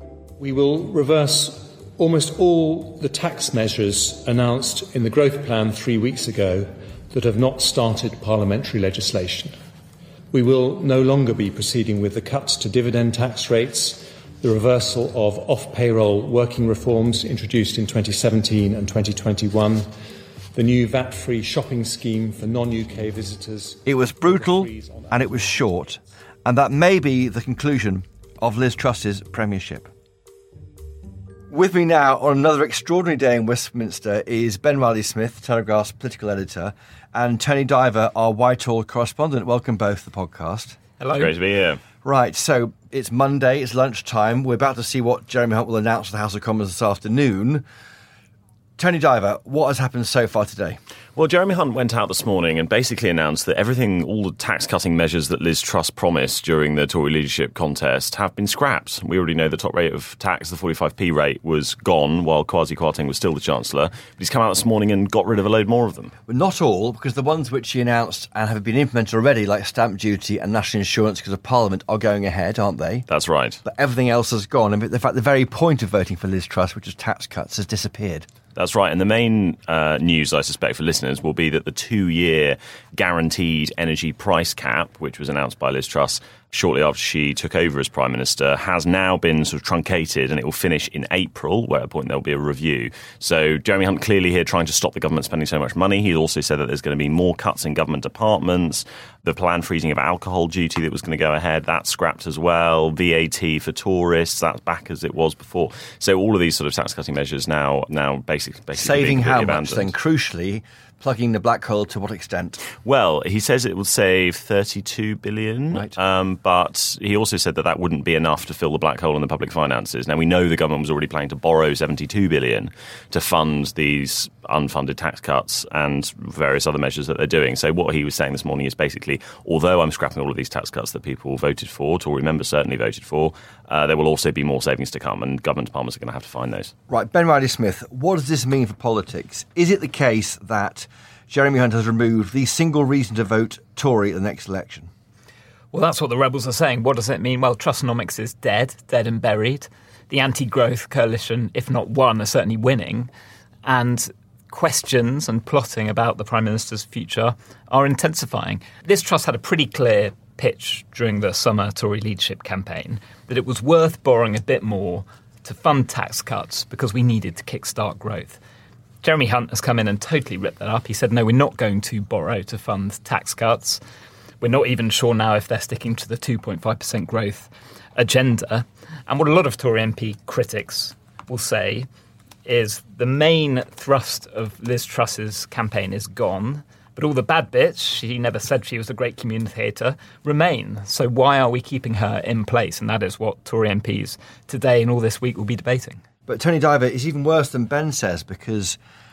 We will reverse almost all the tax measures announced in the growth plan three weeks ago that have not started parliamentary legislation. We will no longer be proceeding with the cuts to dividend tax rates, the reversal of off payroll working reforms introduced in 2017 and 2021, the new VAT free shopping scheme for non UK visitors. It was brutal and it was short, and that may be the conclusion of Liz Truss's premiership. With me now on another extraordinary day in Westminster is Ben Riley Smith, Telegraph's political editor, and Tony Diver, our Whitehall correspondent. Welcome both to the podcast. Hello. It's great to be here. Right, so it's Monday, it's lunchtime. We're about to see what Jeremy Hunt will announce to the House of Commons this afternoon. Tony Diver, what has happened so far today? Well, Jeremy Hunt went out this morning and basically announced that everything, all the tax cutting measures that Liz Truss promised during the Tory leadership contest have been scrapped. We already know the top rate of tax, the 45p rate, was gone while Kwasi Kwarteng was still the Chancellor. But he's come out this morning and got rid of a load more of them. But not all, because the ones which he announced and have been implemented already, like stamp duty and national insurance because of Parliament, are going ahead, aren't they? That's right. But everything else has gone. And in fact, the very point of voting for Liz Truss, which is tax cuts, has disappeared. That's right. And the main uh, news, I suspect, for listeners will be that the two year guaranteed energy price cap, which was announced by Liz Truss shortly after she took over as Prime Minister, has now been sort of truncated and it will finish in April, where at a point there'll be a review. So Jeremy Hunt clearly here trying to stop the government spending so much money. He also said that there's going to be more cuts in government departments. The planned freezing of alcohol duty that was going to go ahead, that's scrapped as well. VAT for tourists, that's back as it was before. So all of these sort of tax cutting measures now now basically, basically saving how abandoned. much then crucially plugging the black hole to what extent? Well, he says it will save 32 billion, right. um, but he also said that that wouldn't be enough to fill the black hole in the public finances. Now we know the government was already planning to borrow 72 billion to fund these unfunded tax cuts and various other measures that they're doing. So what he was saying this morning is basically, although I'm scrapping all of these tax cuts that people voted for, Tory members certainly voted for, uh, there will also be more savings to come, and government departments are going to have to find those. Right, Ben Riley Smith, what does this mean for politics? Is it the case that Jeremy Hunt has removed the single reason to vote Tory at the next election? Well, that's what the rebels are saying. What does it mean? Well, Trussonomics is dead, dead and buried. the anti growth coalition, if not one, are certainly winning. And questions and plotting about the Prime Minister's future are intensifying. Liz Truss had a pretty clear pitch during the summer Tory leadership campaign that it was worth borrowing a bit more to fund tax cuts because we needed to kickstart growth. Jeremy Hunt has come in and totally ripped that up. He said, no, we're not going to borrow to fund tax cuts. We're not even sure now if they're sticking to the 2.5% growth agenda. And what a lot of Tory MP critics will say is the main thrust of Liz Truss's campaign is gone, but all the bad bits, she never said she was a great communicator, remain. So why are we keeping her in place? And that is what Tory MPs today and all this week will be debating. But Tony Diver is even worse than Ben says because